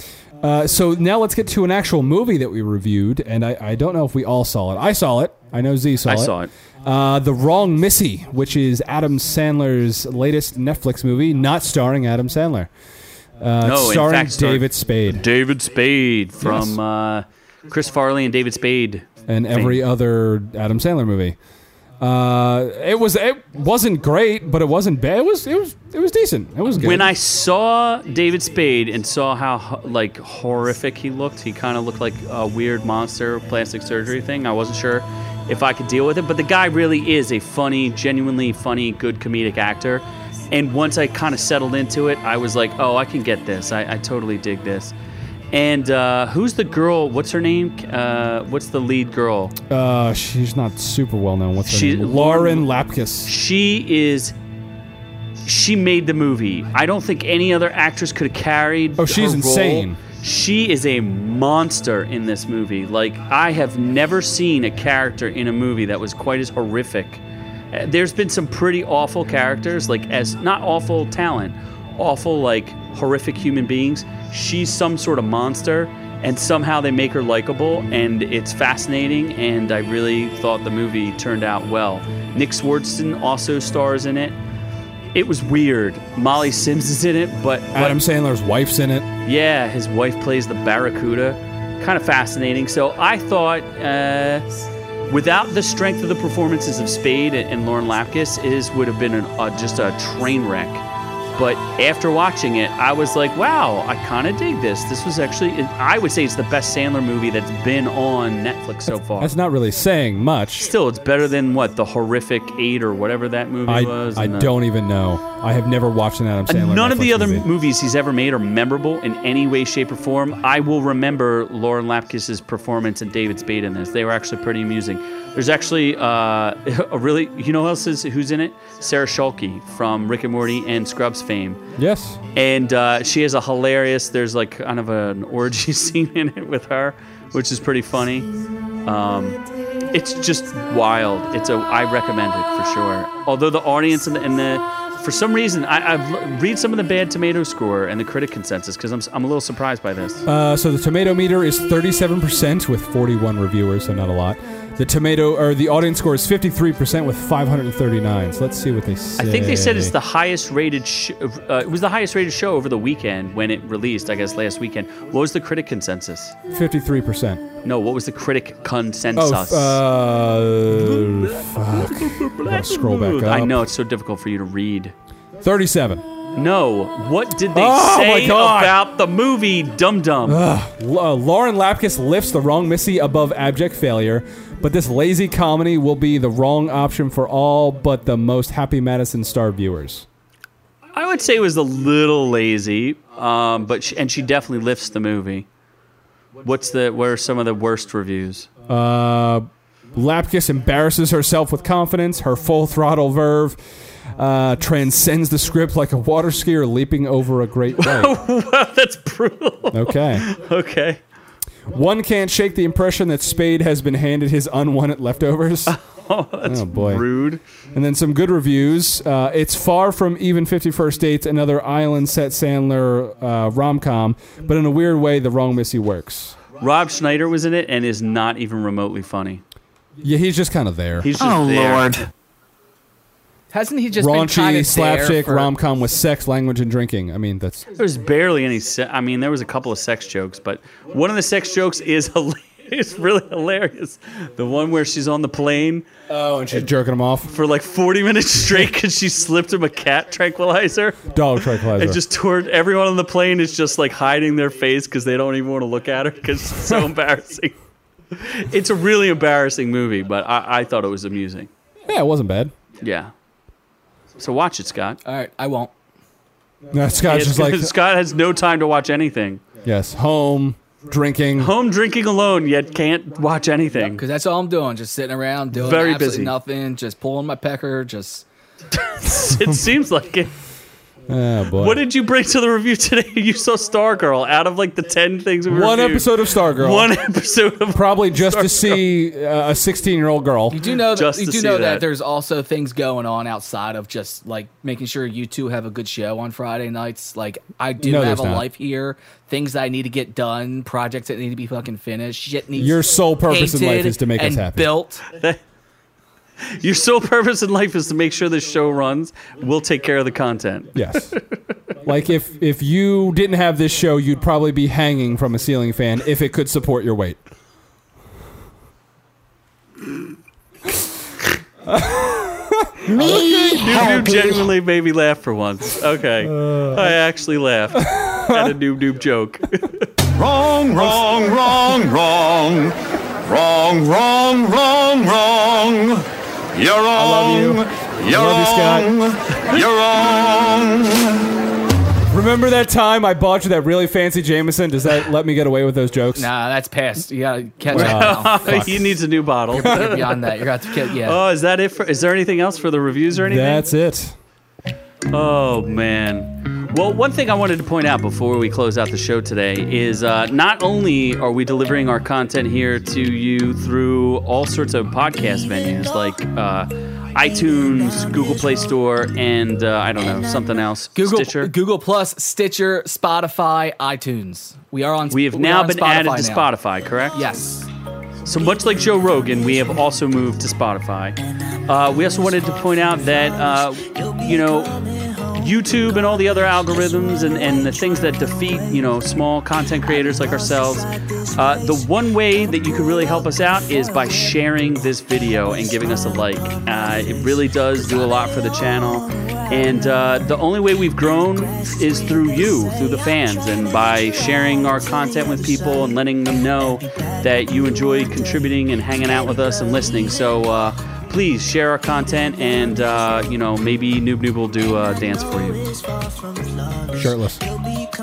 Uh, so now let's get to an actual movie that we reviewed, and I, I don't know if we all saw it. I saw it. I know Z saw I it. saw it. Uh, the Wrong Missy, which is Adam Sandler's latest Netflix movie, not starring Adam Sandler. Uh, No, Oh, in starring fact, star- David Spade. David Spade from Yes. uh, Chris Farley and David Spade. and every other Adam Sandler movie. Uh, it was it wasn't great, but it wasn't bad. It was it was it was decent. It was good. When I saw David Spade and saw how h- like horrific he looked, he kind of looked like a weird monster plastic surgery thing. I wasn't sure if I could deal with it, but the guy really is a funny, genuinely funny, good comedic actor. And once I kind of settled into it, I was like, oh, I can get this. I, I totally dig this. And uh, who's the girl? What's her name? Uh, what's the lead girl? uh, she's not super well known. What's her She- name? Lauren Lapkus. She is. She made the movie. I don't think any other actress could have carried. Oh, she's her role. insane. She is a monster in this movie. Like, I have never seen a character in a movie that was quite as horrific. Uh, There's been some pretty awful characters, like, as not awful talent, awful, like, horrific human beings. She's some sort of monster, and somehow they make her likable, and it's fascinating. And I really thought the movie turned out well. Nick Swartzen also stars in it. It was weird. Molly Sims is in it, but Adam Sandler's wife's in it. yeah, his wife plays the Barracuda. Kind of fascinating. So I thought, uh, without the strength of the performances of Spade and, and Lauren Lapkus, it is would have been an, uh, just a train wreck. But after watching it, I was like, wow, I kind of dig this. This was actually, I would say it's the best Sandler movie that's been on Netflix so far. That's not really saying much. Still, it's better than what, the horrific eight or whatever that movie I, was. I and the- don't even know. I have never watched an Adam Sandler. None of Netflix the other movie. movies he's ever made are memorable in any way, shape, or form. I will remember Lauren Lapkus's performance and David Spade in this. They were actually pretty amusing. There's actually uh, a really, you know who else is who's in it? Sarah Schulke from Rick and Morty and Scrubs fame. Yes. And uh, she has a hilarious. There's like kind of an orgy scene in it with her, which is pretty funny. Um, it's just wild. It's a. I recommend it for sure. Although the audience and the, and the for some reason I I've, l- read some of the bad tomato score and the critic consensus because I'm s- I'm a little surprised by this. Uh, so the tomato meter is 37% with 41 reviewers, so not a lot. The tomato or the audience score is 53% with 539. So let's see what they say. I think they said it's the highest rated. Sh- uh, it was the highest rated show over the weekend when it released. I guess last weekend. What was the critic consensus? 53%. No, what was the critic consensus? Oh, f- uh, fuck. I gotta scroll back up. I know it's so difficult for you to read. 37. No, what did they Oh, my say God. about the movie Dum Dum? Ugh. L- uh, Lauren Lapkus lifts the wrong Missy above abject failure, but this lazy comedy will be the wrong option for all but the most happy Madison star viewers. I would say it was a little lazy, um, but she, and she definitely lifts the movie. What's the? What are some of the worst reviews? Uh, Lapkus embarrasses herself with confidence, her full throttle verve. Uh, transcends the script like a water skier leaping over a great wave. That's brutal. Okay. Okay. One can't shake the impression that Spade has been handed his unwanted leftovers. Oh, that's boy. rude. And then some good reviews. Uh, it's far from even 51st Dates, another island set Sandler uh, rom com, but in a weird way, The Wrong Missy works. Rob Schneider was in it and is not even remotely funny. Yeah, he's just kind of there. He's just there. Hasn't he just been kinda Raunchy, there slapstick for- rom com with sex, language, and drinking. I mean, that's. There was barely any. Se- I mean, there was a couple of sex jokes, but one of the sex jokes is hila- It's really hilarious. The one where she's on the plane Oh, and she's jerking him off. for like 40 minutes straight because she slipped him a cat tranquilizer. Dog tranquilizer. And just toward everyone on the plane is just like hiding their face because they don't even want to look at her because it's so embarrassing. It's a really embarrassing movie, but I, I thought it was amusing. yeah, it wasn't bad. Yeah. So watch it, Scott. All right, I won't. No, Scott's just like, Scott has no time to watch anything. yes, home, drinking. Home drinking alone, yet can't watch anything. Because that's all I'm doing, just sitting around doing Very absolutely busy. nothing, just pulling my pecker, just it seems like it. Oh, boy. What did you bring to the review today? You saw Stargirl out of like the 10 things we One reviewed. episode of Stargirl. One episode of Probably just to see uh, a 16 year old girl. You do know that Just you to do see know that. that. there's also things going on outside of just like making sure you two have a good show on Friday nights. Like I do No, there's have a not. life here, things that I need to get done, projects that need to be fucking finished, shit needs Your sole purpose in life painted is to make us and happy. Built. Your sole purpose in life is to make sure this show runs. We'll take care of the content. Yes. like if if you didn't have this show, you'd probably be hanging from a ceiling fan if it could support your weight. Noob Noob genuinely made me laugh for once. Okay. I actually laughed at a Noob Noob joke. Wrong, wrong, wrong, wrong. Wrong, wrong, wrong, wrong. You're love you. wrong. I You're love you, Scott. wrong. You're wrong. Remember that time I bought you that really fancy Jameson? Does that let me get away with those jokes? Nah, that's past. You gotta catch up. now. he needs a new bottle. You're beyond that. You're gonna have to get yeah. Oh, is that it? For, is there anything else for the reviews or anything? That's it. oh, man. Well, one thing I wanted to point out before we close out the show today is uh, not only are we delivering our content here to you through all sorts of podcast venues like uh, iTunes, Google Play Store, and uh, I don't know something else. Google, Stitcher. Google Plus, Stitcher, Spotify, iTunes. We are on. We have are now on been Spotify added to now. Spotify, correct? Yes. So much like Joe Rogan, we have also moved to Spotify. Uh, we also wanted to point out that uh, you know YouTube and all the other algorithms and, and the things that defeat you know small content creators like ourselves. Uh, the one way that you can really help us out is by sharing this video and giving us a like. Uh, it really does do a lot for the channel. And uh, the only way we've grown is through you, through the fans, and by sharing our content with people and letting them know that you enjoy contributing and hanging out with us and listening. So uh, please share our content, and uh, you know maybe Noob Noob will do a dance for you. Shirtless.